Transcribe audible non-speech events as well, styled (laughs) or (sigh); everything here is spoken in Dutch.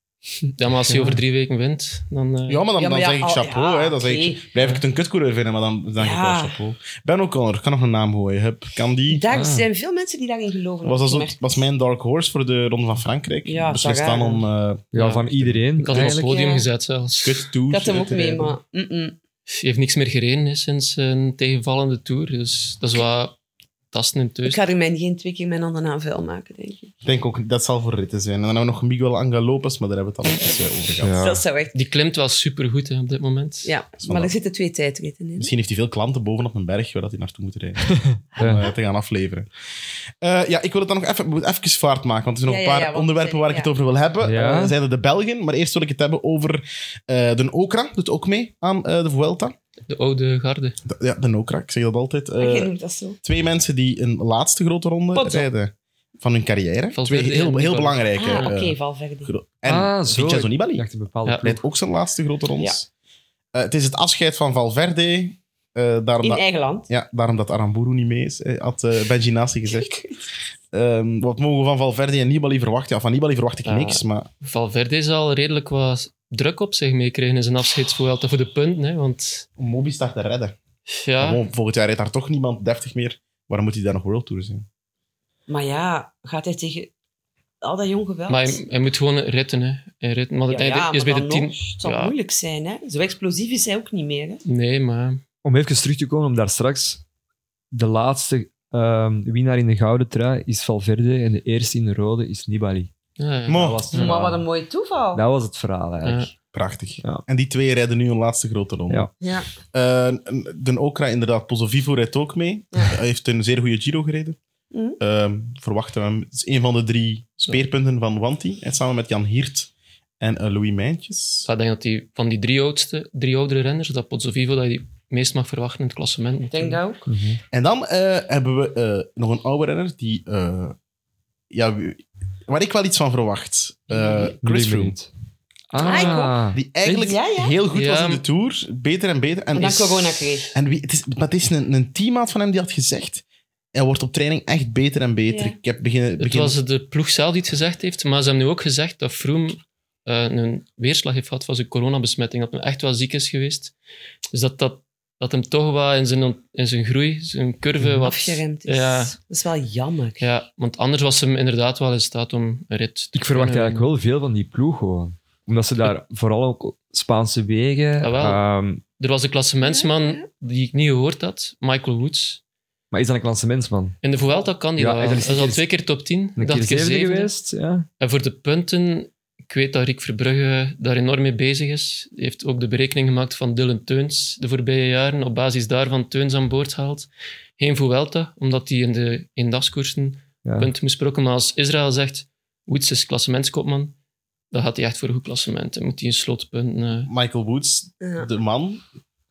ja, maar als hij Ja. over drie weken wint, dan... eh, Ja, maar dan, Ja, maar ja, dan zeg ik al- chapeau. ja, hè. Dan zeg ik, oké. blijf ik het een kutcoureur vinden, maar dan, dan zeg ik Ja. wel chapeau. Ben O'Connor, kan nog een naam gooien. Hup, kan die... Daar Ah. zijn veel mensen die daarin geloven. Was, dat zo- opgemerkt. was mijn dark horse voor de Ronde van Frankrijk. Ja, Beslist Sagan. dan om... eh, Ja, Ja. van iedereen. Ik had hem op het eigenlijk. podium ja. gezet zelfs. kut tour. Ik had hem ook te mee, rijden. maar... mm-mm. Hij heeft niks meer gereden hè, sinds een tegenvallende tour. Dus dat is wat tasten in Ik thuis. ga er mijn geen twee keer mijn handen aan vuil maken, denk ik. Ik denk ook dat zal voor ritten zijn. En dan hebben we nog Miguel Angel Lopez, maar daar hebben we het (laughs) al eens eh, over gehad. Ja. Dat zou echt... Die klimt wel supergoed hè, op dit moment. Ja, is wel maar er dat. zitten twee tijdritten in. Misschien heeft hij veel klanten bovenop een berg waar dat hij naartoe moet (laughs) rijden. Om Ja. eh, te gaan afleveren. Eh, ja, ik wil het dan nog even, we moeten even vaart maken, want er zijn nog Ja, een ja, paar ja, want- eh, onderwerpen waar ik ja. het over wil hebben. Ja. Eh, zijn er de Belgen, maar eerst wil ik het hebben over eh, de Okra. Doet ook mee aan eh, de Vuelta. De oude garde. De- ja, de Okra, ik zeg dat altijd. Eh, Jij noemt dat zo. twee mensen die een laatste grote ronde Potso. rijden van hun carrière. Valverde twee heel, en heel Nibali. belangrijke. Ah, oké, eh, Valverde. gro- en ah, zo. Vincenzo Ik Nibali. dacht een bepaalde Ja. ploeg. leidt ook zijn laatste grote ronde. het is het afscheid van Valverde. eh, daarom, In dat, eigen land. ja, daarom dat Aramburu niet mee is, eh, had eh Benji Nasi gezegd. Ehm, wat mogen we van Valverde en Nibali verwachten? Ja, van Nibali verwacht ik Ja. niks, maar Valverde zal redelijk wat druk op zich meekrijgen in zijn afscheidsvoorbeeld voor de punten. Hè, want Moby staat te redden. ja, Gewoon, volgend jaar rijdt daar toch niemand deftig meer. Waarom moet hij daar nog World Tour zijn? Maar ja, gaat hij tegen al dat jong geweld? maar hij, hij moet gewoon ritten. Hè, Hij ritten. Want ja, uiteindelijk ja, is maar bij de dan tien. nog, het zal ja. moeilijk zijn, hè? Zo explosief is hij ook niet meer. Hè? Nee, maar Om even terug te komen om daar straks. De laatste ehm, winnaar in de gouden trui is Valverde en de eerste in de rode is Nibali. ja, ja. Mo, Dat was het verhaal. Ah. Maar wat een mooi toeval. Nou, Dat was het verhaal eigenlijk. prachtig. Ja. En die twee rijden nu hun laatste grote ronde. Ja. Ja. Eh, de Okra, inderdaad, Pozzovivo rijdt ook mee. Ja. Hij heeft een zeer goede Giro gereden. Mhm. Ehm, verwachten we hem. Het is een van de drie speerpunten van Wanti. hè, Samen met Jan Hiert En eh, Louis Mijntjes. Ik denk dat die, van die drie, oudste, drie oudere renners, dat Pozzovivo dat je die meest mag verwachten in het klassement. Ik denk dat Mhm. ook. En dan eh, hebben we eh, nog een oude renner die... eh, ja, wie- waar ik wel iets van verwacht. Eh, Chris Froome. Brilliant. Ah, ik Ah, Die eigenlijk Ja, ja. heel goed Ja. was in de Tour. Beter en beter. En En dan is- corona kreeg. En wie, het is, maar het is een, een teammaat van hem die had gezegd... Hij wordt op training echt beter en beter. Ja. Ik heb beginnen... Het begin- was de ploeg zelf die het gezegd heeft, maar ze hebben nu ook gezegd dat Froome eh, een weerslag heeft gehad van zijn coronabesmetting, dat hij echt wel ziek is geweest. Dus dat, dat, dat hem toch wel in zijn, ont- in zijn groei, zijn Mhm. curve wat... Afgeremd is. Ja. Dat is wel jammer. Ja, want anders was hem inderdaad wel in staat om een rit te ik verwacht kunnen eigenlijk wel veel van die ploeg gewoon. Omdat ze daar vooral ook Spaanse wegen... Ah, wel. ehm, Er was een klassementsman die ik niet gehoord had, Michael Woods. maar is dat een klassementsman? In de Vuelta kan die Ja, dat en wel. dan Hij is is al hij- twee keer top 10. Een dacht keer ik zevende zevende. geweest? Ja. En voor de punten, ik weet dat Rick Verbrugge daar enorm mee bezig is. Hij heeft ook de berekening gemaakt van Dylan Teuns de voorbije jaren. Op basis daarvan Teuns aan boord gehaald. Geen Vuelta, omdat hij in de eendagskoersen Ja. punten moest prokken. Maar als Israël zegt, Woods is klassementskopman, dan gaat hij echt voor een goed klassement. Dan moet hij een slootpunt... eh, Michael Woods, Ja. de man